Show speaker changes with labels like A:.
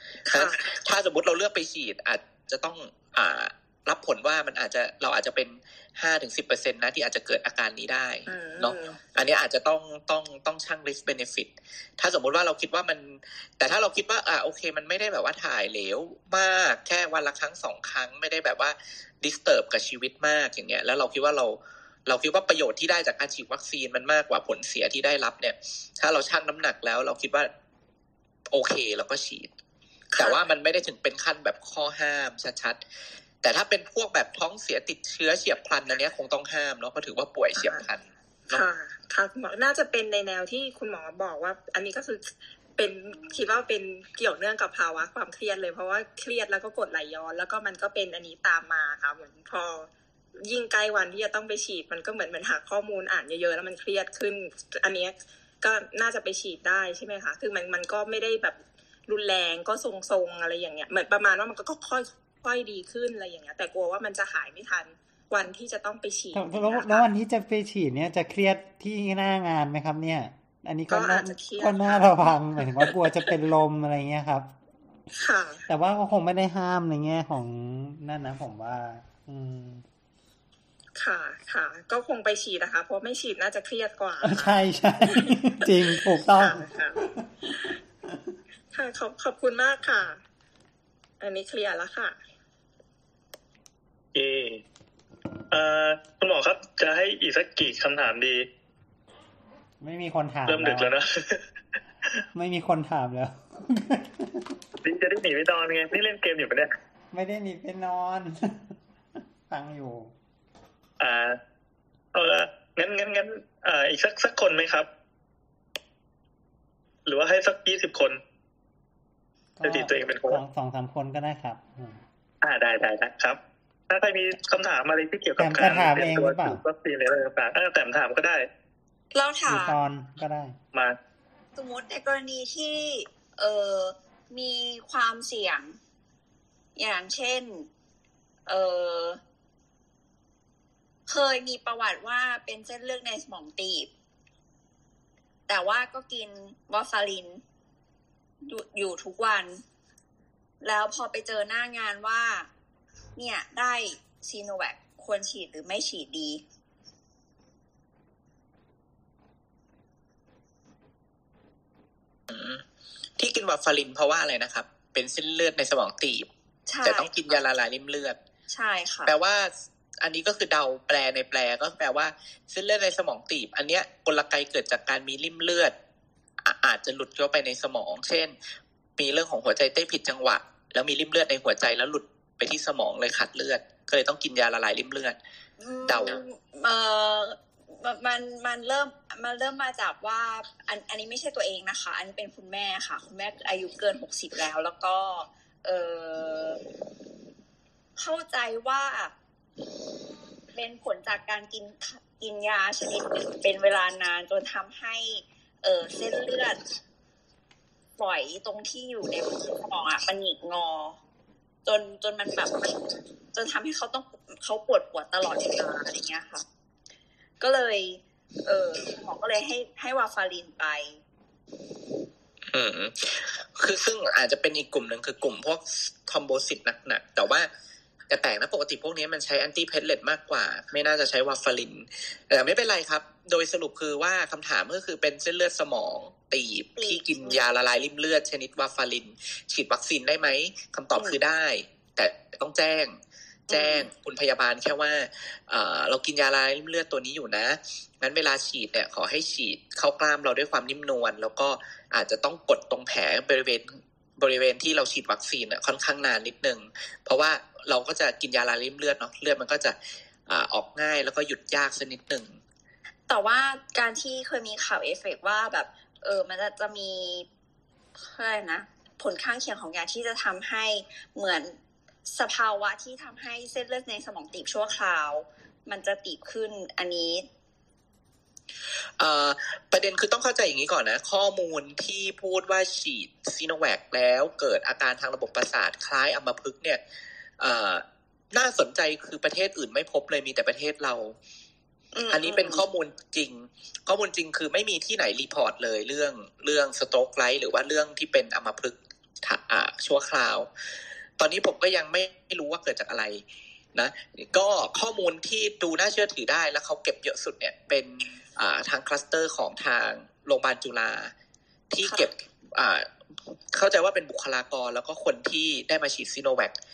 A: ค่ะ
B: ถ้าสมมติเราเลือกไปฉีดอาจจะต้องอ่า รับผลว่ามันอาจจะเราอาจจะเป็นห้าถึงสิบเปอร์เซ็นนะที่อาจจะเกิดอาการนี้ได้
A: อืม
B: เนาะอันนี้อาจจะต้องต้องต้องชั่ง risk benefit ถ้าสมมุติว่าเราคิดว่ามัน แต่ถ้าเราคิดว่าอ่าโอเค มันไม่ได้แบบว่าถ่ายเหลวมากแค่วันละครั้งสองครั้งไม่ได้แบบว่า disturb กับชีวิตมากอย่างเงี้ย แล้วเราคิดว่าเราเราคิดว่าประโยชน์ที่ได้จากการฉีดวัคซีนมันมากกว่าผลเสียที่ได้รับเนี่ย ถ้าเราชั่งน้ำหนักแล้ว เราคิดว่าโอเคเราก็ฉีด แต่ว่ามันไม่ได้ถึงเป็นขั้นแบบข้อห้ามชัดๆ แต่ถ้าเป็นพวกแบบท้องเสียติดเชื้อเฉียบพลันอันเนี้ยคงต้องห้ามเนาะเพราะถือว่าป่วยเฉียบพลัน
A: ค่ะค่ะคุณหมอน่าจะเป็นในแนวที่คุณหมอบอกว่า อันนี้ก็คือเป็นคิดว่าเป็นเกี่ยวเนื่องกับภาวะความเครียดเลยเพราะว่าเครียดแล้วก็กดไหลย้อน แล้วก็มันก็เป็นอันนี้ตามมาค่ะเหมือนพอยิ่งใกล้วันที่จะต้องไปฉีดมันก็เหมือนมือนหาข้อมูลอ่านเยอะๆแล้วมันเครียดขึ้น อันนี้ก็น่าจะไปฉีดได้ใช่ไหมคะ คือมันมันก็ไม่ได้แบบรุนแรงก็ทรงๆอะไรอย่างเงี้ย เหมือนประมาณว่ามันก็ค่อย ค่อยดีขึ้นอะไรอย่างเงี้ยแต่กลัวว่ามันจะหายไม่ทันวันที่จะต้องไปฉีด
C: แล้วแล้วแล้ววันที่จะไปฉีดเนี่ยจะเครียดที่หน้างานไหมครับ เนี่ย อันนี้ก็
A: ก็
C: น่า
A: อาจจะเครียด
C: ก็น่าระวังหมายถึงว่ากลัวจะเป็นลมอะไรเงี้ยครับ
A: ค่ะ
C: แต่ว่าก็คงไม่ได้ห้ามในแง่ของนั่นนะผมว่า อืม
A: ค่ะค่ะ ก็คงไปฉีดนะคะเพราะไม่ฉีดน่าจะเครียดกว่า
C: เออใช่ใช่จริงถูกต้อง
A: ค่ะค่ะขอบขอบคุณมากค่ะ อันนี้เคลียร์แล้วค่ะ
D: เอเอ่อคุณหมอครับ จะให้อีกสักกี่คำถามดี
C: ไม่มีคนถาม
D: เริ่มดึกแล้วนะ
C: ไม่มีคนถามแล้ว
D: นี่จะได้หนีไปนอนไง นี่เล่นเกมอยู่ปะเนี่ย
C: ไม่ได้หนีไปนอน ฟังอยู่
D: อ่า เอาละงั้นงั้นงั้นอ่า อีกสักสักคนไหมครับ หรือว่าให้สักยี่สิบคน
C: ก็
D: จะดีตัวเองเป็นโค้
C: ส
D: ช
C: องสองสามคนก็ได้ครับอืม
D: อ่าได้ได้ได้ครับ ถ้าใครมีคำถามอะไรที่เกี่ยวกับ
C: แต้ม
D: การ
C: จะถาม
D: เตรียม
C: เอง
D: ตัว
C: หรือเปล่า
D: ฉีดวัคซีนอะไรต่างๆเออแต่ถามก็ได้
E: เรา
C: ห
E: ถา
C: รือ
E: ม
C: ตอนก็ได้
D: มา
E: สมมติในกรณีที่ เออมีความเสี่ยง อย่างเช่น เออเคยมีประวัติว่าเป็นเส้นเลือดในสมองตีบ แต่ว่าก็กินวอร์ฟารินอยู่อยู่ทุกวัน แล้วพอไปเจอหน้างานว่า เนี่ย ได้ซีโนแวคควรฉีดหรือไม่ฉีดดี
B: ที่กินวาฟารินเพราะว่าอะไรนะครับ เป็นเส้นเลือดในสมองตีบ
E: ใช่
B: แต่ต้องกินยาละลายริ่มเลือด
E: ใช่ค่ะ
B: แปลว่า อันนี้ก็คือเดาแปลในแปลก็แปลว่าเส้นเลือดในสมองตีบ อันเนี้ยกลไกเกิดจากการมีริ่มเลือดอะอาจจะหลุดเข้าไปในสมอง เช่น มีเรื่องของหัวใจเต้นผิดจังหวะ แล้วมีริ่มเลือดในหัวใจแล้วหลุด ไปที่สมองเลยขาดเลือด ก็เลยต้องกินยาละลายริ่มเลือด เดา
E: เออมันมันมันเริ่มมันเริ่มมาจากว่า อันอันนี้ไม่ใช่ตัวเองนะคะ อันนี้เป็นคุณแม่ค่ะ คุณแม่อายุเกินหกสิบแล้ว แล้วก็ เออเข้าใจว่าเป็นผลจากการกินกินยาชนิดหนึ่งเป็นเวลานานจนทำให้ เออเส้นเลือดปล่อยตรงที่อยู่ในสมองอะมันหงิกงอ จนจนมันแบบจนทำให้เขาต้องเขาปวดปวดตลอดเวลาอะไรเงี้ยค่ะ ก็เลย เออหมอก็เลยให้ให้วาฟารินไป
B: อืมคือซึ่งอาจจะเป็นอีกกลุ่มหนึ่งคือกลุ่มพวกทอมโบซิตหนักๆแต่ว่าแต่แปลกนะปกติพวกนี้มันใช้แอนตี้เพลเลตมากกว่า ไม่น่าจะใช้วาฟารินแต่ไม่เป็นไรครับ โดยสรุปคือว่าคำถามก็คือเป็นเส้นเลือดสมอง ตีบ
E: ตีบ
B: ที่กินยาละลายริ่มเลือด ชนิดวาฟาริน ฉีดวัคซีนได้ไหมคำตอบคือได้ แต่ต้องแจ้ง แจ้งคุณพยาบาลแค่ว่าเอ่อเรากินยาละลายริ่มเลือดตัวนี้อยู่นะงั้นเวลาฉีดเนี่ยขอให้ฉีดเข้ากล้ามเราด้วยความนิ่มนวลแล้วก็อาจจะต้องกดตรงแผลบริเวณบริเวณที่เราฉีดวัคซีนอะค่อนข้างนานนิดนึง เพราะว่าเราก็จะกินยาละลายริ่มเลือดเนาะเลือดมันก็จะอ่าออกง่ายแล้วก็หยุดยากสักนิดหนึ่ง
E: แต่ว่าการที่เคยมีข่าวเอฟเฟกต์ว่าแบบ เออมันจะจะมีอะไรนะ ผลข้างเคียงของยาที่จะทำให้เหมือนสภาวะที่ทำให้เส้นเลือดในสมองตีบชั่วคราว มันจะตีบขึ้นอันนี้
B: เอ่อประเด็นคือต้องเข้าใจอย่างนี้ก่อนนะ ข้อมูลที่พูดว่าฉีดซีโนแวคแล้วเกิดอาการทางระบบประสาทคล้ายอัมพฤกษ์เนี่ยเอ่อน่าสนใจคือประเทศอื่นไม่พบเลยมีแต่ประเทศเรา
E: อืม
B: อันนี้เป็นข้อมูลจริง ข้อมูลจริงคือไม่มีที่ไหนรีพอร์ตเลยเรื่องเรื่องสโตรกไลท์หรือว่าเรื่องที่เป็นอัมพฤกษ์ทะอ่าชั่วคราว ตอนนี้ผมก็ยังไม่รู้ว่าเกิดจากอะไรนะ ก็ข้อมูลที่ดูน่าเชื่อถือได้แล้วเขาเก็บเยอะสุดเนี่ยเป็นอ่าทางคลัสเตอร์ของทางโรงพยาบาลจุฬาที่เก็บอ่าเข้าใจว่าเป็นบุคลากรแล้วก็คนที่ได้มาฉีดซีโนแวค